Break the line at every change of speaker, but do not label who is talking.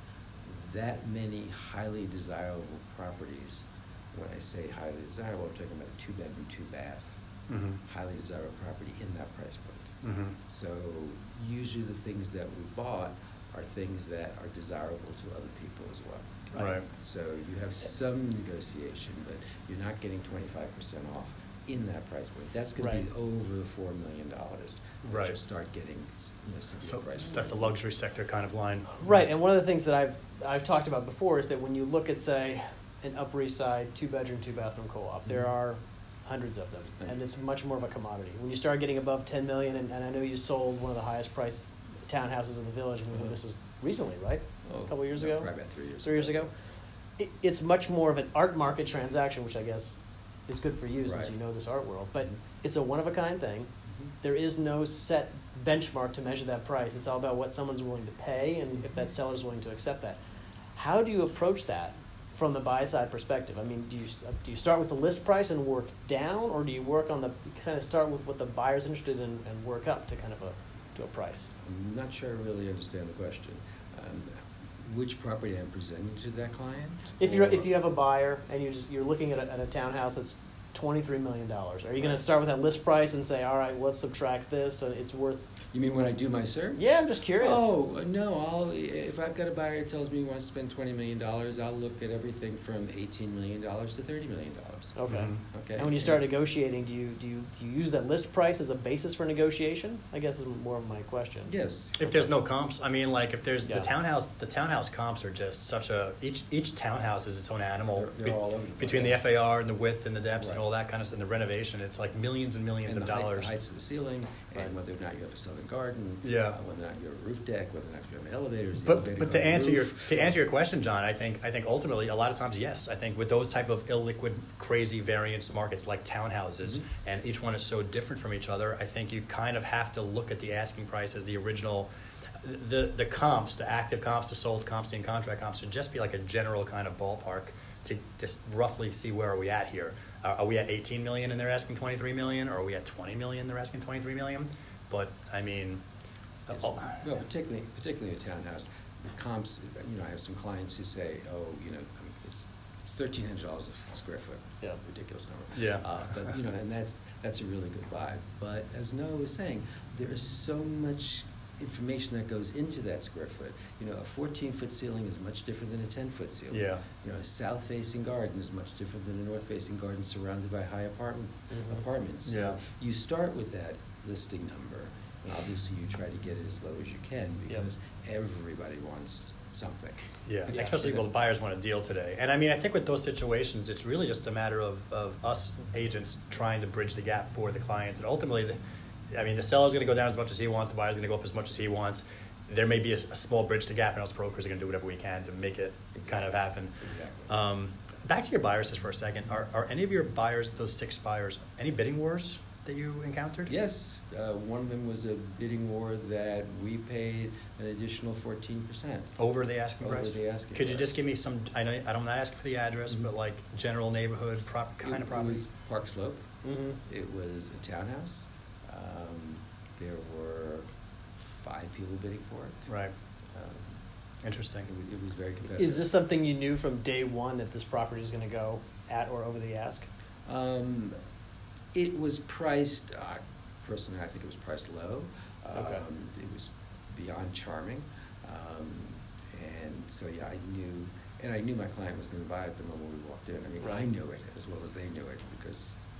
that many highly desirable properties. When I say highly desirable, I'm talking about a two bedroom, two bath,
Mm-hmm.
highly desirable property in that price point.
Mm-hmm.
So usually the things that we bought are things that are desirable to other people as well.
Right. Right.
So you have some negotiation, but you're not getting twenty-five percent off in that price point. That's gonna be
Right.
over four million dollars.
Right.
You'll start getting, s- you know, some good
So
prices.
that's a luxury sector kind of line.
Right, and one of the things that I've I've talked about before is that when you look at say an Upper East Side two bedroom two bathroom co-op, there
Mhm.
are hundreds of them,
Right.
and it's much more of a commodity. When you start getting above ten million, and, and I know you sold one of the highest priced townhouses in the village, and
Uh-huh.
this was recently, right?
Oh,
couple years
no,
ago?
Probably about three years.
Three years ago, it, it's much more of an art market transaction, which I guess is good for you since
Right.
you know this art world. But
Mhm.
it's a one of a kind thing.
Mhm.
There is no set benchmark to measure that price. It's all about what someone's willing to pay and if that seller's willing to accept that. How do you approach that from the buy side perspective? I mean, do you do you start with the list price and work down, or do you work on the kind of start with what the buyer's interested in and work up to kind of a to a price?
I'm not sure I really understand the question. Um, Which property I'm presenting to that client?
If you are
or-
if you have a buyer and you're just, you're looking at a, at a townhouse that's twenty three million dollars, are you going
Right.
to start with that list price and say, all right, let's subtract this, so it's worth?
You mean when I do my search?
Yeah, I'm just curious.
Oh uh, no! I'll if I've got a buyer who tells me he wants to spend twenty million dollars, I'll look at everything from eighteen million dollars to thirty million dollars.
Okay.
Mhm.
Okay.
And when you start negotiating, do you, do you, do you use that list price as a basis for negotiation? I guess is more of my question.
Yes.
If there's no comps, I mean, like if there's
Yeah.
the townhouse, the townhouse comps are just such a each each townhouse is its own animal.
They're- they're all over the place.
between the FAR and the width and the depths and
Right.
all that kind of stuff, and the renovation, it's like millions and millions
and
of
the height- the
dollars.
heights of the ceiling,
Right.
and whether or not you have a southern garden.
Yeah.
uh, whether or not you have a roof deck, whether or not you have elevators. the
But
elevator
but
going
to answer your
roof.
to answer your question, John, I think I think ultimately a lot of times yes, I think with those type of illiquid, crazy variance markets like townhouses,
Mhm.
and each one is so different from each other. I think you kind of have to look at the asking price as the original. The the comps, the active comps, the sold comps, the in contract comps should just be like a general kind of ballpark to just roughly see where are we at here. Are, are we at 18 million and they're asking 23 million, or are we at 20 million and they're asking 23 million? But I mean, uh,
Yes.
oh,
No, particularly, particularly a townhouse, the comps, you know, I have some clients who say, oh, you know, um, it's, it's thirteen hundred dollars a square foot.
Yeah.
Ridiculous number.
Yeah.
Uh, but, you know, and that's, that's a really good buy. But as Noah was saying, there is so much information that goes into that square foot. You know, a fourteen-foot ceiling is much different than a ten-foot ceiling.
yeah.
You know, a south-facing garden is much different than a north-facing garden surrounded by high apartment,
Mhm.
apartments. So
Yeah.
You start with that listing number, and obviously you try to get it as low as you can
Yep.
because everybody wants something.
Yeah,
Yeah.
especially well, the buyers want a deal today, and I mean, I think with those situations, it's really just a matter of, of us agents trying to bridge the gap for the clients, and ultimately, the, I mean, the seller's going to go down as much as he wants, the buyer's going to go up as much as he wants. There may be a, a small bridge to gap, and us brokers are going to do whatever we can to make it kind of happen.
Exactly.
Um, back to your buyers just for a second. Are, are any of your buyers, those six buyers, any bidding wars that you encountered?
Yes, uh, one of them was a bidding war that we paid an additional fourteen percent.
Over the asking
Over
price.
the asking
Oh, Could you just
price.
give me some? I know I'm not asking for the address,
Mhm.
but like general neighborhood, prop, kind of
It
property.
was Park Slope.
Mm-hmm.
It was a townhouse. Um, there were five people bidding for it.
Right.
Um,
Interesting.
it, wa- it was very competitive.
Is this something you knew from day one that this property is going to go at or over the ask?
Um, it was priced. Uh, personally, I think it was priced low. Um,
Okay.
It was beyond charming, um, and so yeah, I knew, and I knew my client was going to buy it the moment we walked in. I mean, I
Right.
knew it as well as they knew it because